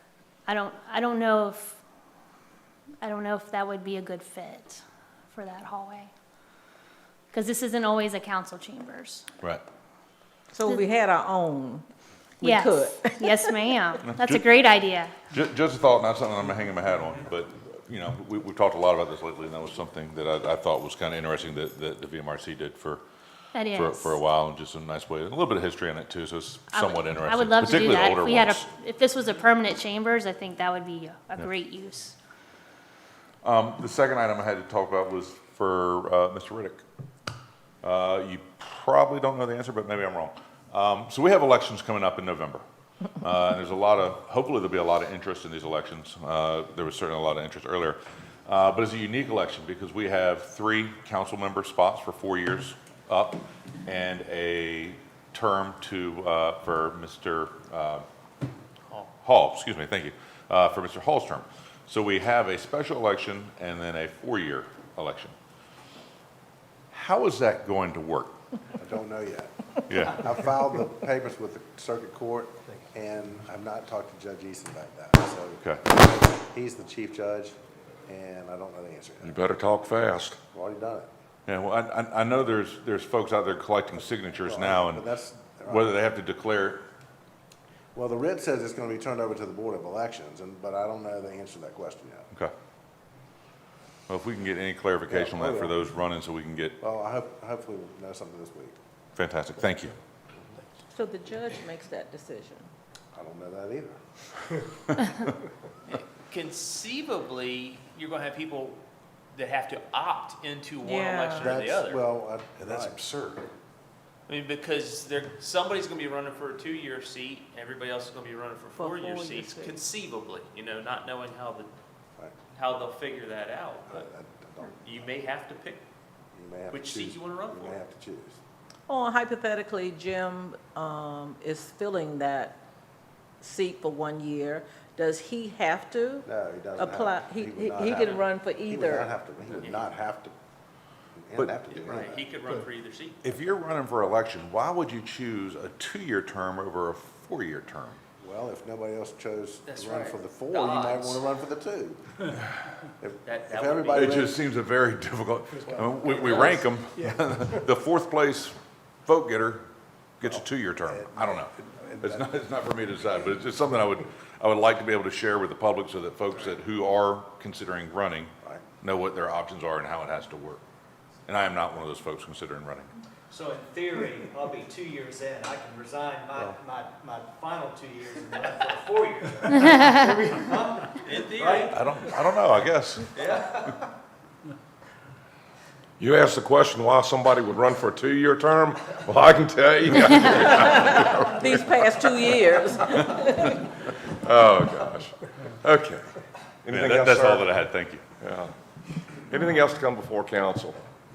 I don't, I don't know if, I don't know if that would be a good fit for that hallway. Because this isn't always a council chambers. Right. So if we had our own, we yes. could. yes, ma'am. That's a great idea. Just, just a thought, not something I'm hanging my hat on, but, you know, we, we've talked a lot about this lately, and that was something that I, I thought was kind of interesting that, that the VMRC did for, That is. for, for a while, and just a nice way, a little bit of history in it too, so it's I would- somewhat interesting. I would love to do particularly the that. older If we had a, ones. if this was a permanent chambers, I think that would be a great use. The second item I had to talk about was for uh, Mr. Riddick. Uh, You probably don't know the answer, but maybe I'm wrong. Um, So we have elections coming up in November. Uh, and There's a lot of, hopefully there'll be a lot of interest in these elections. Uh, There was certainly a lot of interest earlier. Uh, But it's a unique election because we have three council member spots for four years up and a term to, uh, for Mr. uh, Hall, excuse me, thank you, uh, for Mr. Hall's term. So we have a special election and then a four-year election. How is that going to work? I don't know yet. Yeah, I filed the papers with the circuit court, and I've not talked to Judge Easton about that, so. He's the chief judge, and I don't know the answer. You I've better talk fast. already done it. Yeah, well, I, I- I know there's, there's folks out there collecting signatures now, But and that's, whether they have to declare, well, the writ says it's gonna be turned over to the Board of Elections, and, but I don't know the answer to that question yet. okay. Well, if we can get any clarification on that for those running, so we can get, Well, I hope, hopefully we'll know something this week. fantastic, thank you. So the judge makes that decision. I don't know that either. conceivably, you're going to have people that have to opt into one Yeah. election or the That's, other. well, I. That's absurd. I mean, because they somebody's going to be running for a two-year seat, everybody else is going to be running for For four-year four-year seats, seats. conceivably, you know, not knowing how the, Right. how they'll figure that out. I, I But don't, you may have to pick, you may have to Which seat choose- you wanna run You for. may have to choose. Or hypothetically, Jim um, is filling that seat for one year. Does he have to? No, he doesn't have. Apply, to. he, would he not he have can to. run for He would not either. have to, he would not have to, he But- would have to do right, he anything. could run for either seat. If you're running for election, why would you choose a two-year term over a four-year term? Well, if nobody else chose That's to run right. for the four, The you might odds. want to run for the two. If if That- that would be- everybody, It ran- just seems a very difficult, I mean, we, we rank them. The fourth place vote getter gets a two-year term. I don't know. It's not, it's not for me to decide, but it's just something I would, I would like to be able to share with the public so that folks that, who are considering running Right. know what their options are and how it has to work. And I am not one of those folks considering running. So in theory, I'll be two years in, I can resign my, my, my final two years and run for a four-year. In theory, Right? I don't, I don't know, I guess. You asked the question why somebody would run for a two-year term? Well, I can tell you. These past two years. Oh, gosh. Okay. Yeah, Anything that- else, That's all that sir? I had, thank you. Anything else to come before council?